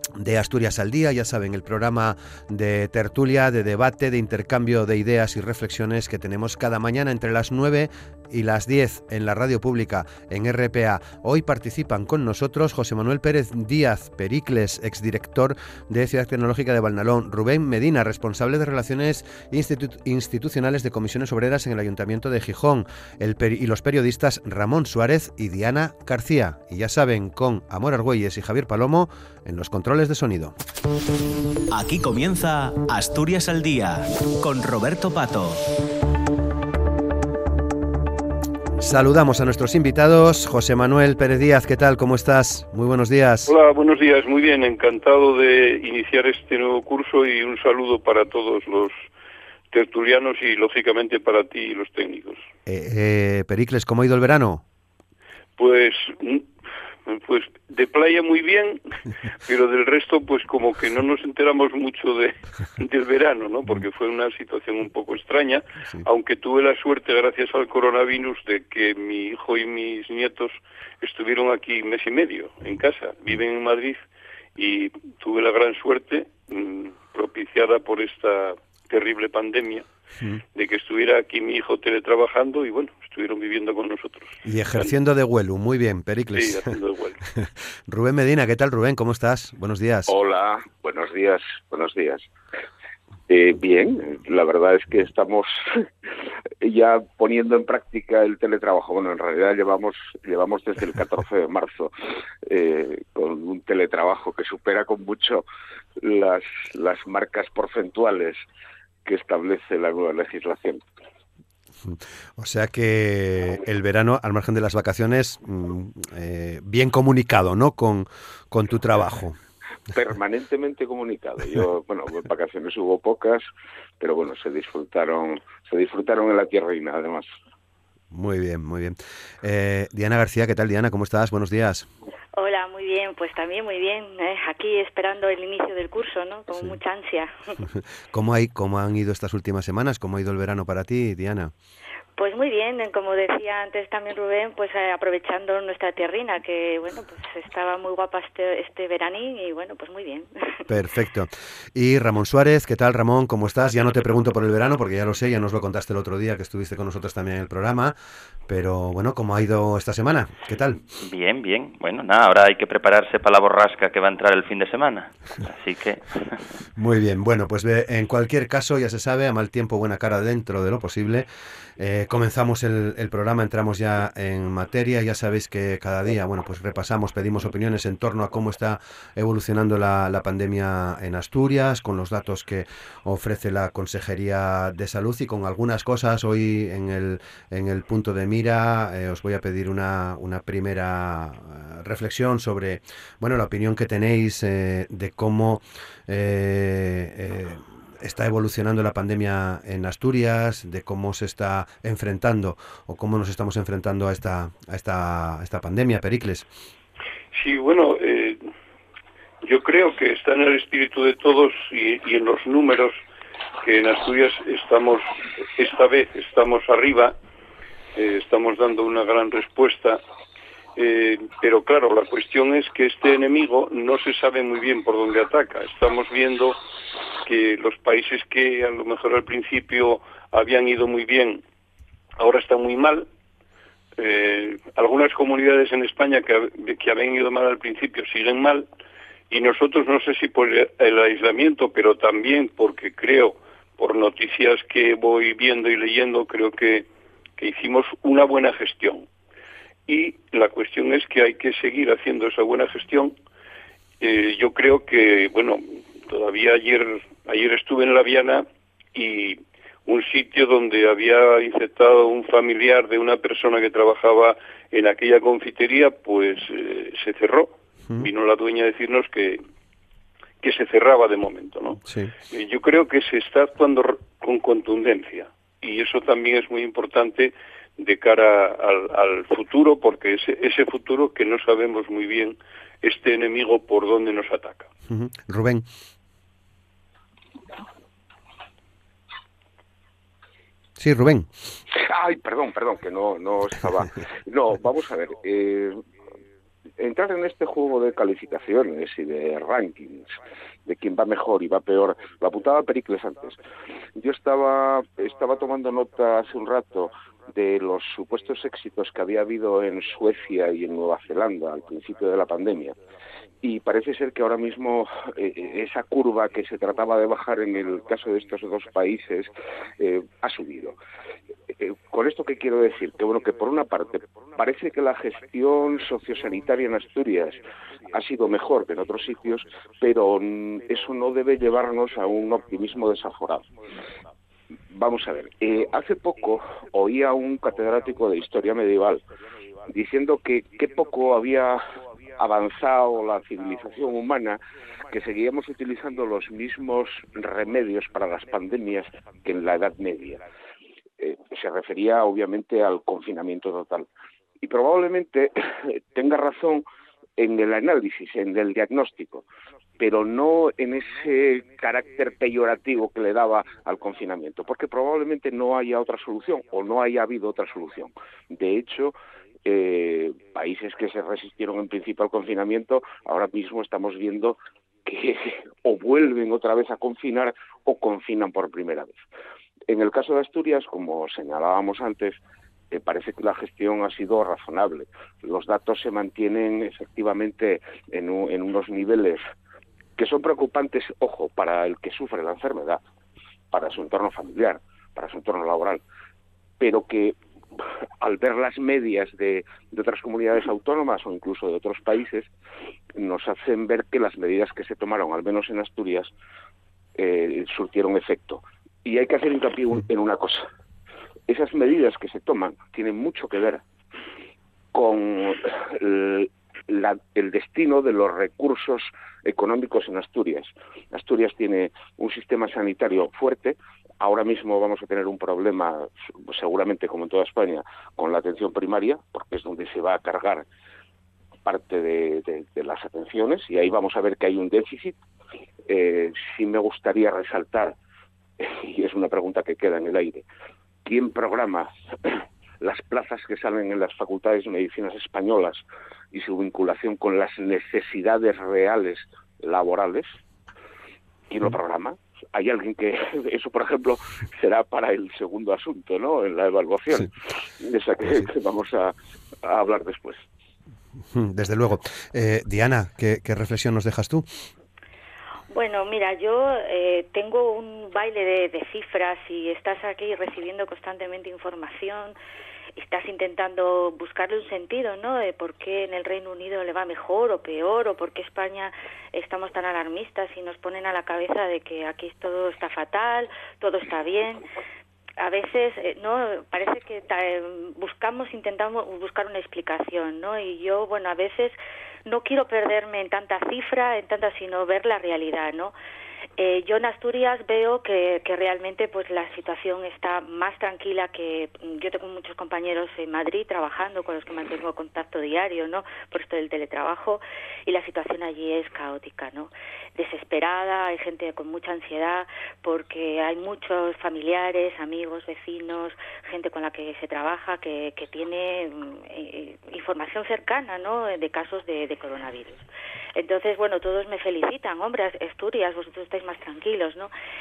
de Asturias al Día, ya saben, el programa de tertulia, de debate, de intercambio de ideas y reflexiones que tenemos cada mañana entre las 9 y las 10 en la radio pública en RPA. Hoy participan con nosotros José Manuel Pérez Díaz, Pericles, exdirector de Ciudad Tecnológica de Balnalón, Rubén Medina, responsable de Relaciones Institucionales de Comisiones Obreras en el Ayuntamiento de Gijón, el y los periodistas Ramón Suárez y Diana García. Y ya saben, con Amor Argüelles y Javier Palomo en los controles de sonido. Aquí comienza Asturias al Día con Roberto Pato. Saludamos a nuestros invitados. José Manuel Pérez Díaz, ¿qué tal? ¿Cómo estás? Muy buenos días. Hola, buenos días. Muy bien, encantado de iniciar este nuevo curso y un saludo para todos los tertulianos y, lógicamente, para ti y los técnicos. Eh, eh, Pericles, ¿cómo ha ido el verano? Pues pues de playa muy bien, pero del resto pues como que no nos enteramos mucho de, del verano, ¿no? Porque fue una situación un poco extraña, aunque tuve la suerte gracias al coronavirus de que mi hijo y mis nietos estuvieron aquí mes y medio en casa, viven en Madrid y tuve la gran suerte mm, propiciada por esta terrible pandemia de que estuviera aquí mi hijo teletrabajando y bueno, estuvieron viviendo con nosotros. Y ejerciendo de vuelo, muy bien, Pericles. Sí, haciendo de vuelo. Rubén Medina, ¿qué tal Rubén? ¿Cómo estás? Buenos días. Hola, buenos días, buenos días. Eh, bien, la verdad es que estamos ya poniendo en práctica el teletrabajo. Bueno, en realidad llevamos llevamos desde el 14 de marzo eh, con un teletrabajo que supera con mucho las, las marcas porcentuales que establece la nueva legislación. O sea que el verano, al margen de las vacaciones, mm, eh, bien comunicado, ¿no? Con, con tu trabajo. Permanentemente comunicado. Yo, bueno, vacaciones hubo pocas, pero bueno, se disfrutaron, se disfrutaron en la tierra y nada además. Muy bien, muy bien. Eh, Diana García, ¿qué tal Diana? ¿Cómo estás? Buenos días. Hola, muy bien, pues también muy bien. Eh, aquí esperando el inicio del curso, ¿no? Con mucha ansia. ¿Cómo, hay, ¿Cómo han ido estas últimas semanas? ¿Cómo ha ido el verano para ti, Diana? Pues muy bien, como decía antes también Rubén, pues eh, aprovechando nuestra tierrina, que bueno, pues estaba muy guapa este, este veranín y bueno, pues muy bien. Perfecto. Y Ramón Suárez, ¿qué tal Ramón? ¿Cómo estás? Ya no te pregunto por el verano, porque ya lo sé, ya nos lo contaste el otro día que estuviste con nosotros también en el programa, pero bueno, ¿cómo ha ido esta semana? ¿Qué tal? Bien, bien. Bueno, nada, ahora hay que prepararse para la borrasca que va a entrar el fin de semana, así que... Muy bien, bueno, pues en cualquier caso ya se sabe, a mal tiempo, buena cara dentro de lo posible. Eh, comenzamos el, programa, entramos ya en materia. Ya sabéis que cada día, bueno, pues repasamos, pedimos opiniones en torno a cómo está evolucionando la, pandemia en Asturias, con los datos que ofrece la Consejería de Salud y con algunas cosas hoy en el, en el punto de mira. Eh, os voy a pedir una, una primera eh, reflexión sobre, bueno, la opinión que tenéis de cómo está evolucionando la pandemia en Asturias, de cómo se está enfrentando o cómo nos estamos enfrentando a esta, a esta, esta pandemia, Pericles. Sí, bueno, eh, yo creo que está en el espíritu de todos y, en los números que en Asturias estamos, esta vez estamos arriba, eh, estamos dando una gran respuesta eh, pero claro, la cuestión es que este enemigo no se sabe muy bien por dónde ataca. Estamos viendo que los países que a lo mejor al principio habían ido muy bien, ahora están muy mal. Eh, algunas comunidades en España que, que habían ido mal al principio siguen mal. Y nosotros, no sé si por el aislamiento, pero también porque creo, por noticias que voy viendo y leyendo, creo que, que hicimos una buena gestión y la cuestión es que hay que seguir haciendo esa buena gestión. Eh, yo creo que, bueno, todavía ayer, ayer estuve en La Viana y un sitio donde había infectado un familiar de una persona que trabajaba en aquella confitería, pues eh, se cerró. Vino la dueña a decirnos que, que se cerraba de momento, ¿no? Sí. Eh, yo creo que se está actuando con contundencia y eso también es muy importante de cara al, futuro, porque ese, ese futuro que no sabemos muy bien este enemigo por dónde nos ataca. Rubén. Sí, Rubén. Ay, perdón, perdón, que no, no estaba. No, vamos a ver. Eh, entrar en este juego de calificaciones y de rankings de quién va mejor y va peor, lo apuntaba Pericles antes. Yo estaba, estaba tomando nota hace un rato de los supuestos éxitos que había habido en Suecia y en Nueva Zelanda al principio de la pandemia. Y parece ser que ahora mismo eh, esa curva que se trataba de bajar en el caso de estos dos países eh, ha subido. Eh, ¿Con esto qué quiero decir? Que bueno, que por una parte parece que la gestión sociosanitaria en Asturias ha sido mejor que en otros sitios, pero mm, eso no debe llevarnos a un optimismo desaforado. Vamos a ver, eh, hace poco oía a un catedrático de historia medieval diciendo que qué poco había avanzado la civilización humana que seguíamos utilizando los mismos remedios para las pandemias que en la Edad Media. Eh, se refería obviamente al confinamiento total. Y probablemente tenga razón en el análisis, en el diagnóstico, pero no en ese carácter peyorativo que le daba al confinamiento, porque probablemente no haya otra solución o no haya habido otra solución. De hecho, eh, países que se resistieron en principio al confinamiento, ahora mismo estamos viendo que o vuelven otra vez a confinar o confinan por primera vez. En el caso de Asturias, como señalábamos antes, eh, parece que la gestión ha sido razonable. Los datos se mantienen efectivamente en, en unos niveles que son preocupantes, ojo, para el que sufre la enfermedad, para su entorno familiar, para su entorno laboral, pero que al ver las medias de, otras comunidades autónomas o incluso de otros países, nos hacen ver que las medidas que se tomaron, al menos en Asturias, eh, surtieron efecto. Y hay que hacer hincapié en una cosa. Esas medidas que se toman tienen mucho que ver con el, el destino de los recursos económicos en Asturias. Asturias tiene un sistema sanitario fuerte, Ahora mismo vamos a tener un problema, seguramente como en toda España, con la atención primaria, porque es donde se va a cargar parte de, las atenciones y ahí vamos a ver que hay un déficit. Eh, sí me gustaría resaltar, y es una pregunta que queda en el aire, ¿quién programa las plazas que salen en las facultades de medicinas españolas y su vinculación con las necesidades reales laborales? ¿Quién lo programa? hay alguien que eso por ejemplo será para el segundo asunto no en la evaluación. Esa que, vamos a, hablar después. Desde luego. Eh, Diana ¿qué, reflexión nos dejas tú bueno, mira, yo eh, tengo un baile de, de, cifras y estás aquí recibiendo constantemente información estás intentando buscarle un sentido, ¿no? De por qué en el Reino Unido le va mejor o peor, o por qué España estamos tan alarmistas y nos ponen a la cabeza de que aquí todo está fatal, todo está bien. A veces, eh, ¿no? Parece que buscamos, intentamos buscar una explicación, ¿no? Y yo, bueno, a veces no quiero perderme en tanta cifra, en tanta, sino ver la realidad, ¿no? Eh, yo en Asturias veo que, que, realmente pues la situación está más tranquila que mm, yo tengo muchos compañeros en Madrid trabajando con los que mantengo contacto diario, ¿no? Por esto del teletrabajo y la situación allí es caótica, ¿no? Desesperada, hay gente con mucha ansiedad porque hay muchos familiares, amigos, vecinos, gente con la que se trabaja que, que tiene mm, eh, información cercana, ¿no? De casos de, coronavirus. Entonces, bueno, todos me felicitan, hombre, Asturias, vosotros estáis más tranquilos, ¿no?